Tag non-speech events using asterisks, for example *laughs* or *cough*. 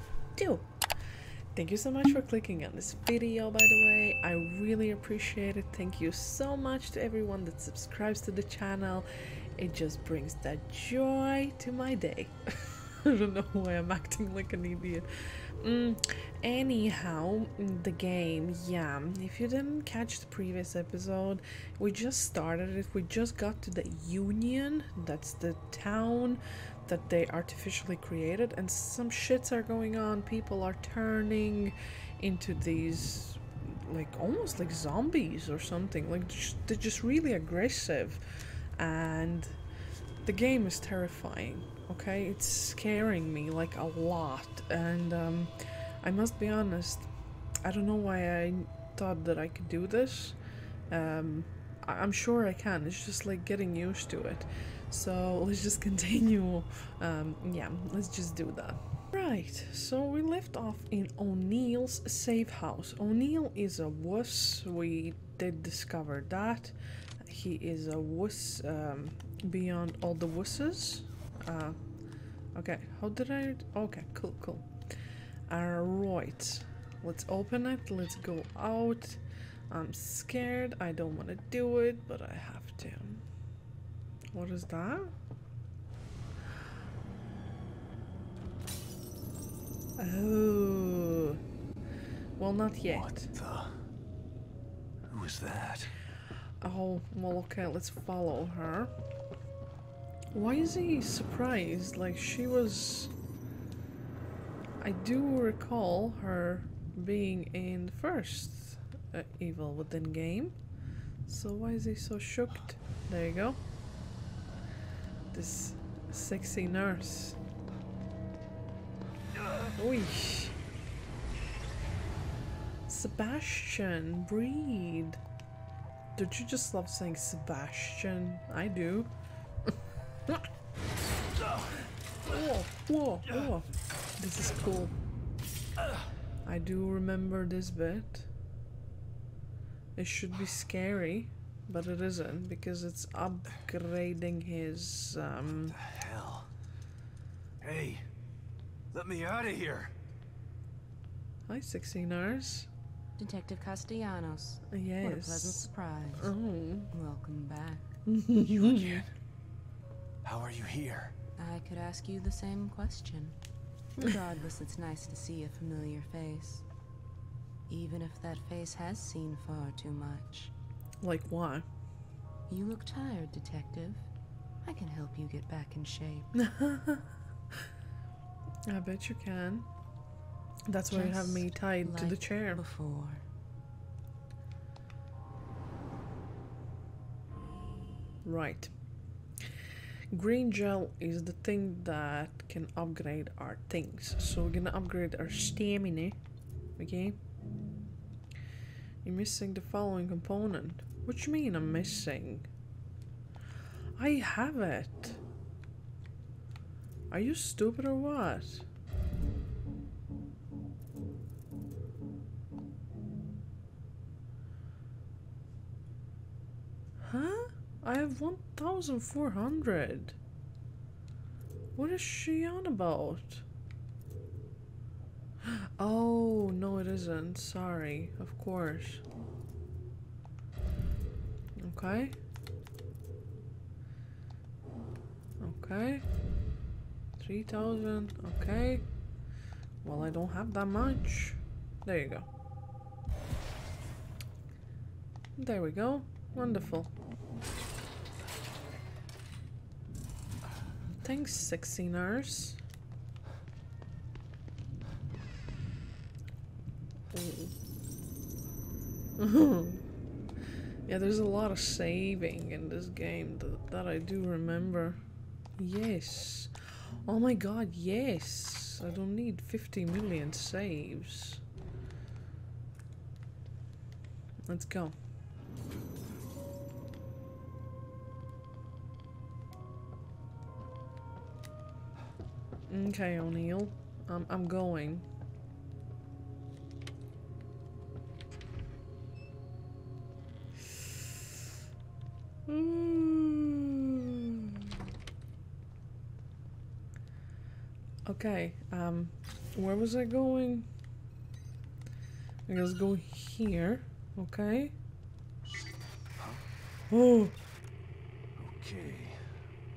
2. Thank you so much for clicking on this video by the way, I really appreciate it. Thank you so much to everyone that subscribes to the channel. It just brings that joy to my day. *laughs* I don't know why I'm acting like an idiot. Mm, anyhow, the game, yeah. If you didn't catch the previous episode, we just started it. We just got to the Union. That's the town that they artificially created, and some shits are going on. People are turning into these, like, almost like zombies or something. Like, they're just really aggressive. And the game is terrifying okay? It's scaring me like a lot, and um, I must be honest, I don't know why I thought that I could do this. Um, I- am sure I can, it's just like getting used to it. So *laughs* let's just continue. Um, yeah, let's just do that. Right, so we left off in O'Neill's safe house. O'Neill is a wuss, we did discover that. He is a wuss um, beyond all the wusses. Uh, okay, how did I... Okay, cool, cool. Alright, let's open it, let's go out. I'm scared, I don't want to do it, but I have to. What is that? Oh. Well, not yet. What the? Who is that? Oh, well, okay, let's follow her. Why is he surprised? Like, she was... I do recall her being in the first uh, Evil Within game. So why is he so shocked? There you go. This sexy nurse. Oi. Sebastian, breed. Don't you just love saying Sebastian? I do. Whoa, whoa, whoa. This is cool. I do remember this bit. It should be scary, but it isn't because it's upgrading his um What the hell? Hey, let me out of here. Hi sexy nurse. Detective Castellanos. Yes. What a pleasant surprise. Oh. Welcome back. *laughs* You again? How are you here? I could ask you the same question. Regardless, it's nice to see a familiar face. Even if that face has seen far too much. Like what? You look tired, Detective. I can help you get back in shape. *laughs* I bet you can. That's why you have me Just tied to the chair. Before. Right. Green gel is the thing that can upgrade our things. So we're gonna upgrade our stamina. Okay? You're missing the following component. What you mean I'm missing? I have it. Are you stupid or what? Huh? I have 1,400. What is she on about? *gasps* Oh, no, it isn't. Sorry. Of course. Okay. Okay. 3,000. Okay. Well, I don't have that much. There you go. There we go. Wonderful. Thanks, sexy nurse. *laughs* Yeah, there's a lot of saving in this game that, that I do remember. Yes. Oh my god, yes. I don't need 50 million saves. Let's go. Okay, O'Neill. Um, I'm going. Mm. Okay, um, where was I going? I guess go here, okay? Oh! Okay.